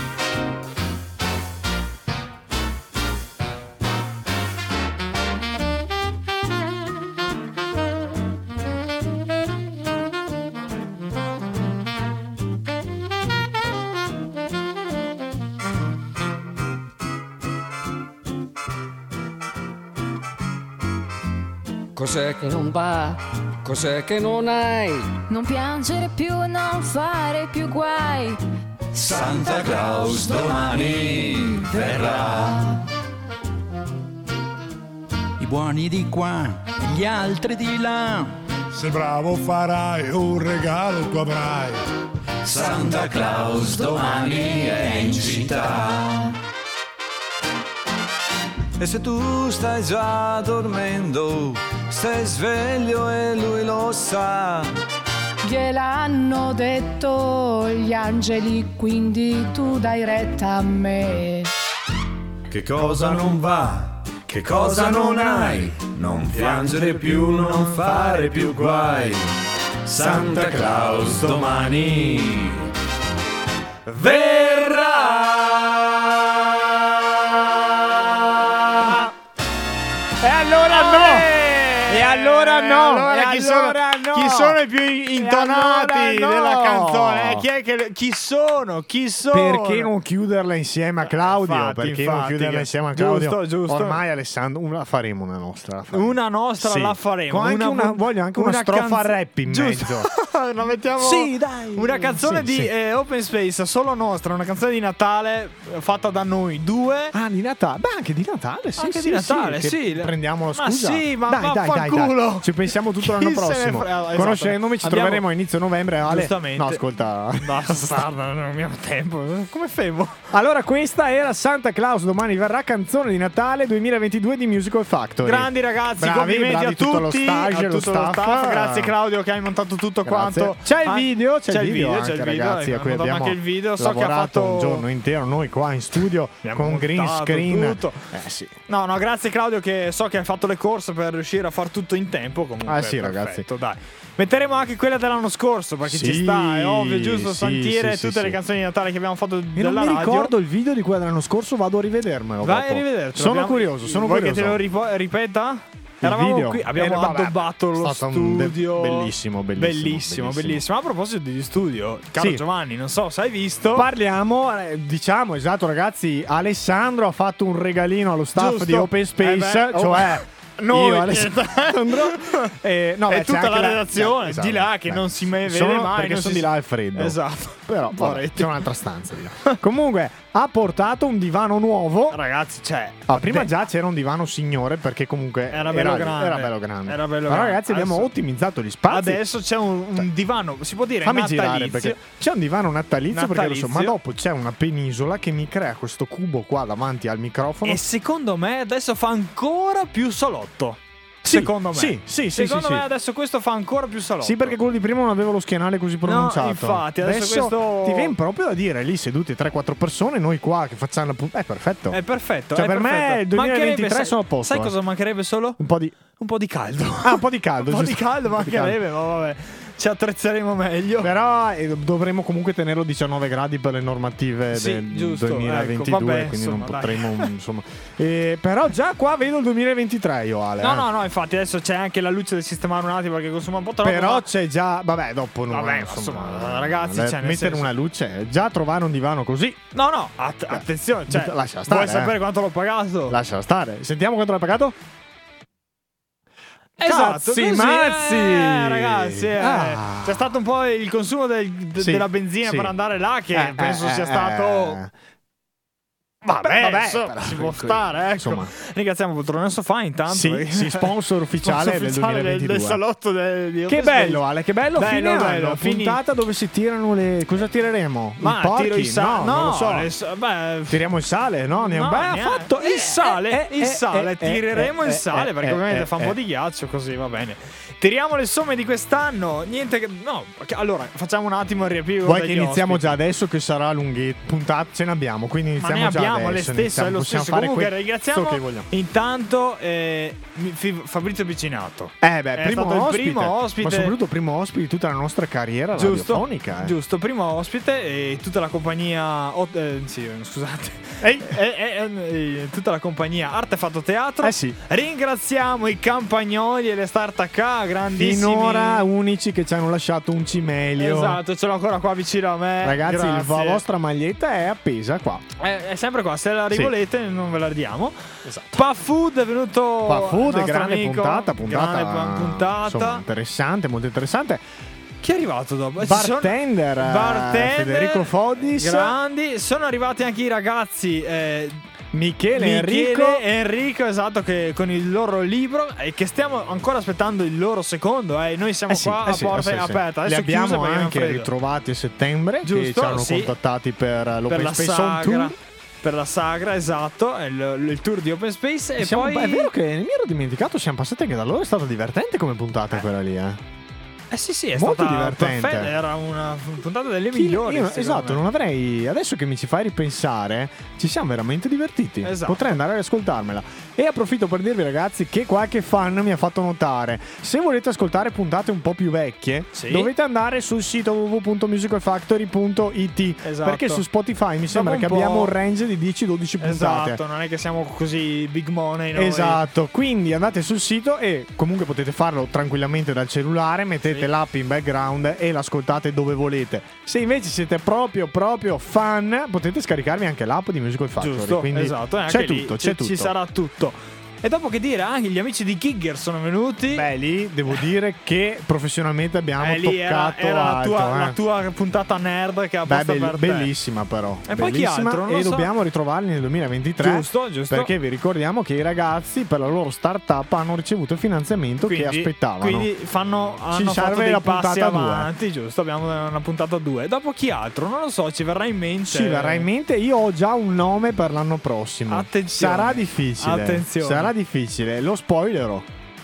Cos'è che non va? Cos'è che non hai? Non piangere più, non fare più guai. Santa Claus domani verrà. I buoni di qua, gli altri di là. Se bravo farai, un regalo tu avrai. Santa Claus domani è in città. E se tu stai già dormendo, sei sveglio e lui lo sa. Gliel'hanno detto gli angeli, quindi tu dai retta a me. Che cosa non va? Che cosa non hai? Non piangere più, non fare più guai. Santa Claus domani verrà. Allora no! Allora, E chi, allora sono, no! chi sono i più intonati allora no! della canzone? Eh, chi, è che, chi sono? Chi sono? Perché non chiuderla insieme a Claudio? Infatti, Perché non infatti, chiuderla che- insieme a Claudio? giusto, giusto. Ormai Alessandro, una, la faremo una nostra. faremo. Una nostra Sì. la faremo. Con anche una- voglio anche una strofa canz- rap in Giusto. mezzo. la mettiamo. Sì, dai. Una canzone Sì, di sì. eh, Open Space, solo nostra, una canzone di Natale eh, fatta da noi due. Ah, di Natale? Beh, anche di Natale, sì. Anche sì, di Natale, sì. Prendiamo Ma scusa. sì, ma dai, dai, dai, vaffanculo. Ci pensiamo tutto l'anno prossimo. frega? Esatto. Conoscendomi, ci Andiamo- troveremo a inizio novembre. Ale. Giustamente. No, ascolta. Bastardo, non abbiamo tempo. Come fermo? Allora, questa era Santa Claus. Domani verrà canzone di Natale 2022 di Musical Factory. Grandi ragazzi, Bravi, complimenti bravi a tutti, lo stage, a lo tutto lo staff. Grazie Claudio che hai montato tutto Grazie. quanto. C'è il video, c'è, il video, c'è anche, il video, ragazzi. cui abbiamo abbiamo anche il video. So che ha fatto un giorno intero noi qua in studio Abbiamo con green screen. tutto. Eh sì. No, no, grazie Claudio che so che hai fatto le corse per riuscire a far tutto in tempo. Comunque, Ah, sì, perfetto, dai. Metteremo anche quella dell'anno scorso perché ci Sì, sta, è ovvio, giusto? sì, Sentire sì, tutte le canzoni di Natale che abbiamo fatto Io non mi radio. ricordo il video di quello dell'anno scorso, vado a rivedermelo. Vai dopo. a rivedertelo. Sono abbiamo- curioso, sono Vuoi curioso. che te lo ripeta? Il Eravamo video? qui, abbiamo Eh, addobbato lo un de- studio. bellissimo, bellissimo, bellissimo, bellissimo. A proposito di studio, caro Sì. Giovanni, non so se hai visto. Parliamo, eh, diciamo esatto ragazzi, Alessandro ha fatto un regalino allo staff Giusto. di Open Space, Eh beh, oh. cioè Noi, io Alessandro e no, e beh, tutta anche la redazione esatto, di là che beh. non si me- vede Sono- mai. perché sono si- di là al freddo. Esatto. Però vabbè, c'è un'altra stanza di là. Comunque ha portato un divano nuovo. Ragazzi, cioè. Ah, prima beh, già c'era un divano signore perché comunque Era bello grande. Era bello grande. Era bello Però grande. ragazzi abbiamo Adesso- ottimizzato gli spazi. Adesso c'è un, un divano, si può dire Fammi natalizio. girare perché c'è un divano natalizio, perché lo so, ma Natalizio. dopo c'è una penisola che mi crea questo cubo qua davanti al microfono. E secondo me adesso fa ancora più salotto. Sì, secondo me. sì, sì, Secondo me adesso questo fa ancora più salotto. Sì, perché quello di prima non aveva lo schienale così pronunciato. infatti, adesso questo- ti viene proprio da dire lì seduti 3-4 persone, noi qua che facciamo la. È perfetto. È perfetto. Cioè, è per me perfetto. il 2023 Mancherebbe, sai- sono a posto, Sai eh. cosa mancherebbe solo? Un po' di. Un po' di caldo. Ah, un po' di caldo Un po' di caldo. mancherebbe, ma vabbè. Ci attrezzeremo meglio. Però eh, dovremo comunque tenerlo 19 gradi per le normative Sì, del giusto, 2022, ecco, vabbè, quindi non insomma, potremo. insomma. Eh, però già qua vedo il 2023 io, Ale. No, eh. no, no, infatti adesso c'è anche la luce da sistemare un attimo perché consuma un po' troppo. Però ma- c'è già. Vabbè, dopo non Vabbè, insomma, insomma, ragazzi, le- cioè, mettere senso- una luce, già trovare un divano così, No, no, att- attenzione, cioè, lascia stare, vuoi sapere eh. quanto l'ho pagato? lasciala stare. Sentiamo quanto l'hai pagato? Esatto, Cazzi, mazzi! eh, ragazzi, eh. Ah. c'è stato un po' il consumo del- de- Sì, della benzina sì. per andare là che Eh, penso eh, sia eh, stato eh. Vabbè, vabbè, insomma, però, si può stare, ecco. insomma. Ringraziamo Poltrone Sofà intanto. Sì, perché- sì, sponsor ufficiale del sponsor ufficiale 2022. del salotto del, di Che bello, Space. Ale, che bello. Bello, fine bello, anno, fini- puntata dove si tirano le. Cosa tireremo? Ma I porchi? tiro il sale. No, non lo so. le sa- beh, Tiriamo il sale, no? Ne no, beh, neanche. fatto il sale, eh, il eh, sale, eh, eh, tireremo eh, il sale eh, perché eh, ovviamente eh, fa un eh. po' di ghiaccio così va bene. Tiriamo le somme di quest'anno, niente che no, allora facciamo un attimo il riepiego Vuoi che iniziamo ospiti. già adesso che sarà lunghetto? Puntata ce ne abbiamo, quindi iniziamo già abbiamo le stesse, lo stesso. fare Comunque que- ringraziamo intanto eh, Fabrizio Vicinato. Eh beh, È primo ospite, primo ospite. ma soprattutto primo ospite di tutta la nostra carriera Giusto, radiofonica. eh. giusto, primo ospite e tutta la compagnia. oh, eh, sì, scusate. Ehi. E- e- e- tutta la compagnia Artefatto Teatro. Eh sì. Ringraziamo i campagnoli e le start-up, grandissimi. Finora unici che ci hanno lasciato un cimelio. Esatto, ce l'ho ancora qua vicino a me. Ragazzi, Grazie. la vostra maglietta è appesa qua. È, è sempre qua, se la Sì. rivolete non ve la ridiamo. Esatto. Pa Food è venuto. Qua food, nostro grande amico, puntata, puntata, grande pu- puntata. insomma, interessante, molto interessante. Chi è arrivato dopo? Sono- Bartender, eh, Bartender, Federico Fodis, Grandi, sono arrivati anche i ragazzi. eh, Michele, Michele Enrico. e Enrico, esatto, che con il loro libro e che stiamo ancora aspettando il loro secondo. Eh. Noi siamo Eh sì, qua eh a sì, porta eh sì, sì. aperta. Li abbiamo anche ritrovati a settembre che Giusto, ci hanno sì. contattati per per l'Open la Space on sagra. Tour. Per la sagra, esatto, il, il tour di Open Space. E Siamo- poi È vero che mi ero dimenticato, siamo passati anche da loro, è stata divertente come puntata quella lì, eh. Eh sì, sì, è Molto divertente. perfetta, era una puntata delle Chi- migliori. io- esatto, me. non avrei. Adesso che mi ci fai ripensare, ci siamo veramente divertiti. Esatto. Potrei andare ad ascoltarmela. E approfitto per dirvi, ragazzi, che qualche fan mi ha fatto notare. Se volete ascoltare puntate un po' più vecchie, Sì. dovete andare sul sito www.musicalfactory.it. Esatto. Perché su Spotify mi sembra che abbiamo un range di 10-12 puntate. Esatto, non è che siamo così big money noi. Esatto, quindi andate sul sito e comunque potete farlo tranquillamente dal cellulare, mettete Sì. l'app in background e l'ascoltate dove volete. Se invece siete proprio proprio fan, potete scaricarvi anche l'app di Musical Factory. Giusto, quindi esatto, e c'è lì tutto, ci- c'è tutto. Ci sarà tutto. E dopo che dire, anche gli amici di Kigger sono venuti. Beh, lì devo dire che professionalmente abbiamo Eh, lì era, toccato era la, alto, tua, eh. la tua puntata nerd che ha Beh, bell- per te. bellissima però. E poi chi Bellissima, altro? E so. dobbiamo ritrovarli nel 2023. Giusto, giusto. Perché vi ricordiamo che i ragazzi per la loro startup hanno ricevuto il finanziamento Quindi- che aspettavano. Quindi fanno, hanno serve la puntata due. avanti, giusto? Abbiamo una puntata 2. Dopo chi altro? Non lo so, ci verrà in mente. Ci verrà in mente, io ho già un nome per l'anno prossimo. Attenzione. Sarà difficile. Attenzione. Sarà difficile. Lo spoilerò.